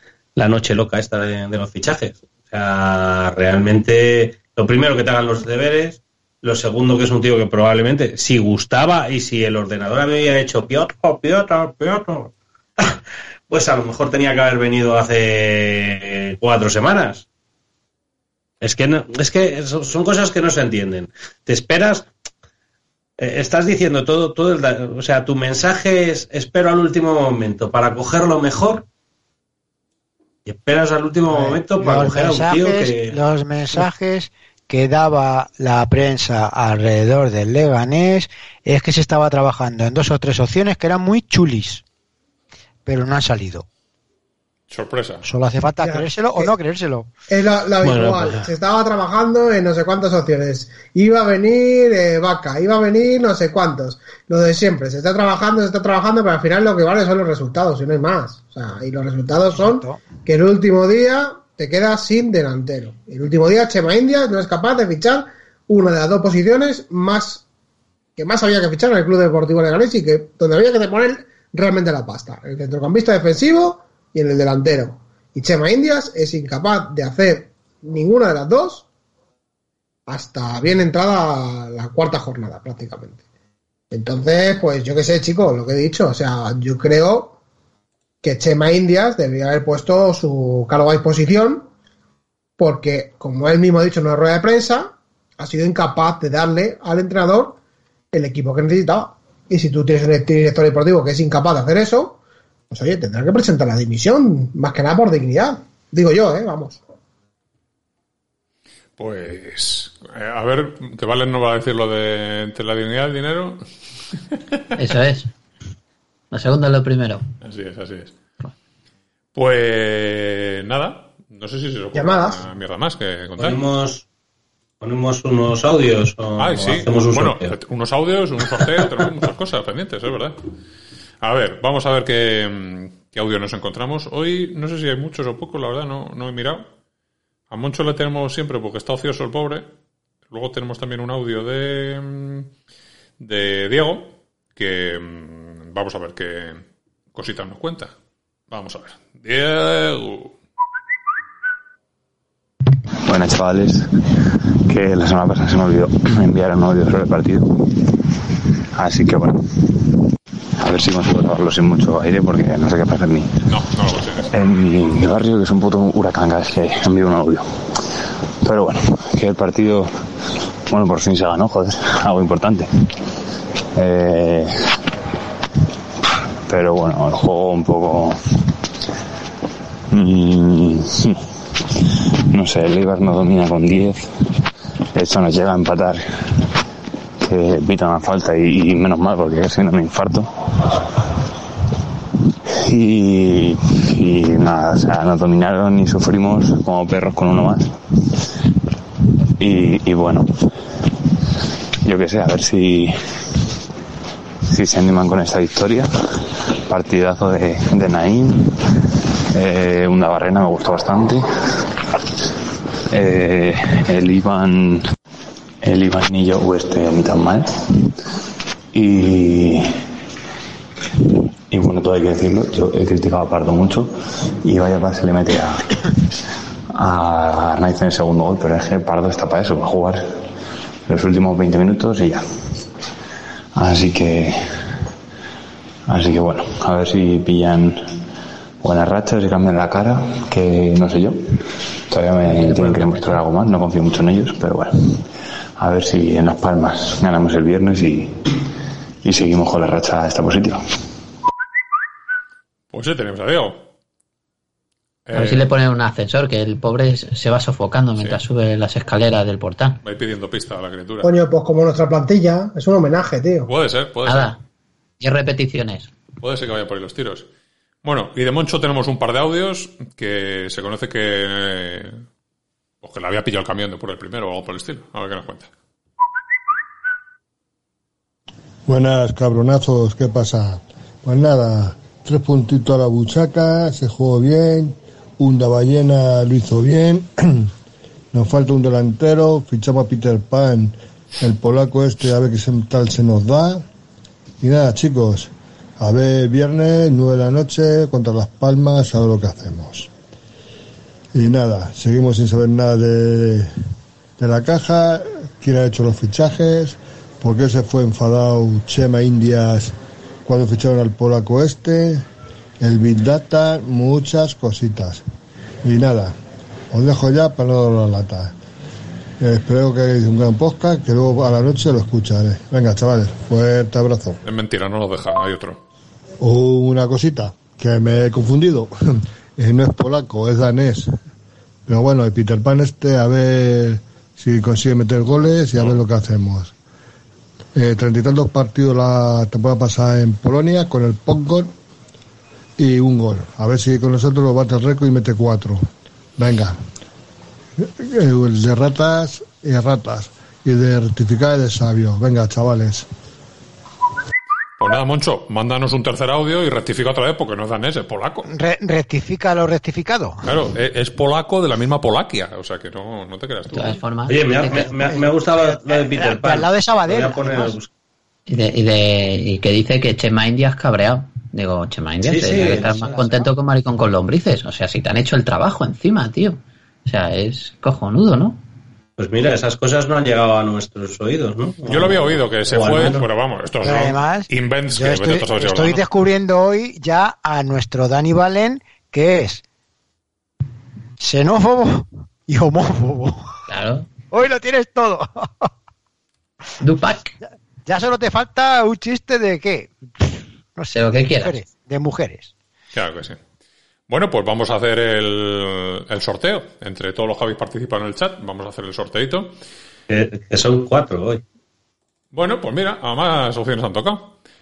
la noche loca esta de, de los fichajes. O sea, realmente, lo primero que te hagan los deberes, lo segundo que es un tío que probablemente, si gustaba y si el ordenador había hecho Piotr, Piotr, Piotr, pues a lo mejor tenía que haber venido hace cuatro semanas. Es que, no- es que son cosas que no se entienden. Te esperas, eh, estás diciendo todo, todo el, o sea, tu mensaje es espero al último momento para cogerlo mejor y esperas al último momento para los coger a un tío que los mensajes que daba la prensa alrededor del Leganés es que se estaba trabajando en dos o tres opciones que eran muy chulis, pero no han salido. Sorpresa. Solo hace falta Ya, creérselo o no creérselo. Es la, la Bueno, pues. Se estaba trabajando en no sé cuántas opciones. Iba a venir eh, Vaca, iba a venir no sé cuántos. Lo de siempre. Se está trabajando, se está trabajando, pero al final lo que vale son los resultados y no hay más. O sea, y los resultados son Exacto. que el último día te quedas sin delantero. El último día Chema Indias no es capaz de fichar una de las dos posiciones más que más había que fichar en el Club Deportivo Leganés y que donde había que poner realmente la pasta. El centrocampista defensivo y en el delantero. Y Chema Indias es incapaz de hacer ninguna de las dos hasta bien entrada la cuarta jornada prácticamente. Entonces, pues yo qué sé, chicos, lo que he dicho, o sea, yo creo que Chema Indias debería haber puesto su cargo a disposición porque, como él mismo ha dicho en una rueda de prensa, ha sido incapaz de darle al entrenador el equipo que necesitaba. Y si tú tienes un director deportivo que es incapaz de hacer eso, pues oye, tendrá que presentar la dimisión, más que nada por dignidad. Digo yo, ¿eh? Vamos. Pues, eh, a ver, que Valen no va a decir lo de entre la dignidad y el dinero. Eso es. La segunda es lo primero. Así es, así es. Pues nada, no sé si se os ocurre Llamadas. una mierda más que contar. ponemos ponemos unos audios o, Ay, o sí. hacemos un bueno, sorteo. unos audios, un sorteo, tenemos muchas cosas pendientes, es verdad. A ver, vamos a ver qué, qué audio nos encontramos. Hoy no sé si hay muchos o pocos, la verdad, no, no he mirado. A Moncho le tenemos siempre porque está ocioso el pobre. Luego tenemos también un audio de, de Diego, que vamos a ver qué cositas nos cuenta. Vamos a ver. Diego. Buenas chavales, que la semana pasada se me olvidó enviar un audio sobre el partido. Así que bueno, a ver si consigo grabarlo sin mucho aire porque no sé qué pasa en mí. No, no lo consigues. En mi barrio que es un puto huracán cada vez que envío un audio. Pero bueno, que el partido Bueno, por fin se ganó, joder, algo importante. Eh, pero bueno, el juego un poco... mm, no sé, el Eibar no domina con 10. Esto nos llega a empatar. Que pita una falta y, menos mal porque casi no me infarto. Y, y nada, o sea, nos dominaron y sufrimos como perros con uno más. Y, y bueno, yo qué sé, a ver si, si se animan con esta victoria. Partidazo de, de Naín. Eh, una barrena me gustó bastante. Eh, el Iván, el Ivanillo Oeste ni tan mal. Y, y bueno, todo hay que decirlo, yo he criticado a Pardo mucho y vaya para se le mete a, a Arnaiz en el segundo gol, pero es que Pardo está para eso, para jugar los últimos 20 minutos y ya. Así que, así que bueno, a ver si pillan buenas rachas y cambian la cara, que no sé yo. Todavía me tienen que demostrar algo más, no confío mucho en ellos, pero bueno. A ver si en Las Palmas ganamos el viernes y, y seguimos con la racha esta positiva. Pues sí, tenemos a Diego. A ver Eh, si le ponen un ascensor, que el pobre se va sofocando mientras sube las escaleras del portal. Va a ir pidiendo pista a la criatura. Coño, pues como nuestra plantilla, es un homenaje, tío. Puede ser, puede Nada, ser. 10 repeticiones. Puede ser que vaya por ahí los tiros. Bueno, y de Moncho tenemos un par de audios que se conoce que. eh, Pues que le había pillado el camión de por el primero o algo por el estilo. A ver qué nos cuenta. Buenas cabronazos, ¿qué pasa? Pues nada, tres puntitos a la buchaca, se jugó bien, Unda Ballena lo hizo bien, nos falta un delantero, fichamos a Peter Pan, el polaco este, a ver qué tal se nos da. Y nada, chicos, a ver, viernes, nueve de la noche, contra Las Palmas, a ver lo que hacemos. Y nada, seguimos sin saber nada de, de la caja, quién ha hecho los fichajes, por qué se fue enfadado Chema Indias cuando ficharon al polaco este, el Big Data, muchas cositas. Y nada, os dejo ya para no dar la lata. Eh, espero que hagáis un gran podcast, que luego a la noche lo escucharé. Venga, chavales, fuerte abrazo. Es mentira, no nos deja. Hay otro. Una cosita, que me he confundido. Eh, no es polaco, es danés. Pero bueno, el Peter Pan este, a ver si consigue meter goles y a ver lo que hacemos. Eh, Treinta y tantos partidos la temporada pasada en Polonia con el Pongol y un gol. A ver si con nosotros lo bate el récord y mete cuatro. Venga. Eh, El de ratas y ratas. Y de rectificar y de sabios. Venga, chavales. Pues nada, Moncho, mándanos un tercer audio y rectifica otra vez porque no es danés, es polaco. Re- rectifica lo rectificado. Claro, e- es polaco de la misma Polaquia. O sea que no, no te creas tú. De todas formas. Oye, me me, me ha- me ha gustado lo, lo de Peter Eh, Pan. al lado de Sabadell. Y, de, y, de- y que dice que Chema Indias cabreado. Digo, Chema Indias, Sí, sí, que estar sí, más contento que maricón con lombrices. O sea, si te han hecho el trabajo encima, tío. O sea, es cojonudo, ¿no? Pues mira, esas cosas no han llegado a nuestros oídos, ¿no? Yo lo había oído que se O fue, pero vamos, estos Pero además, invents Yo que estoy, descubriendo hoy ya a nuestro Dani Valen que es xenófobo y homófobo. Claro. Hoy lo tienes todo. Dupac. Ya solo te falta un chiste de qué. No sé, De lo que de quieras. mujeres, de mujeres. Claro que sí. Bueno, pues vamos a hacer el, el sorteo. Entre todos los que habéis participado en el chat, vamos a hacer el sorteito. Que son cuatro hoy. Bueno, pues mira, a más opciones han tocado.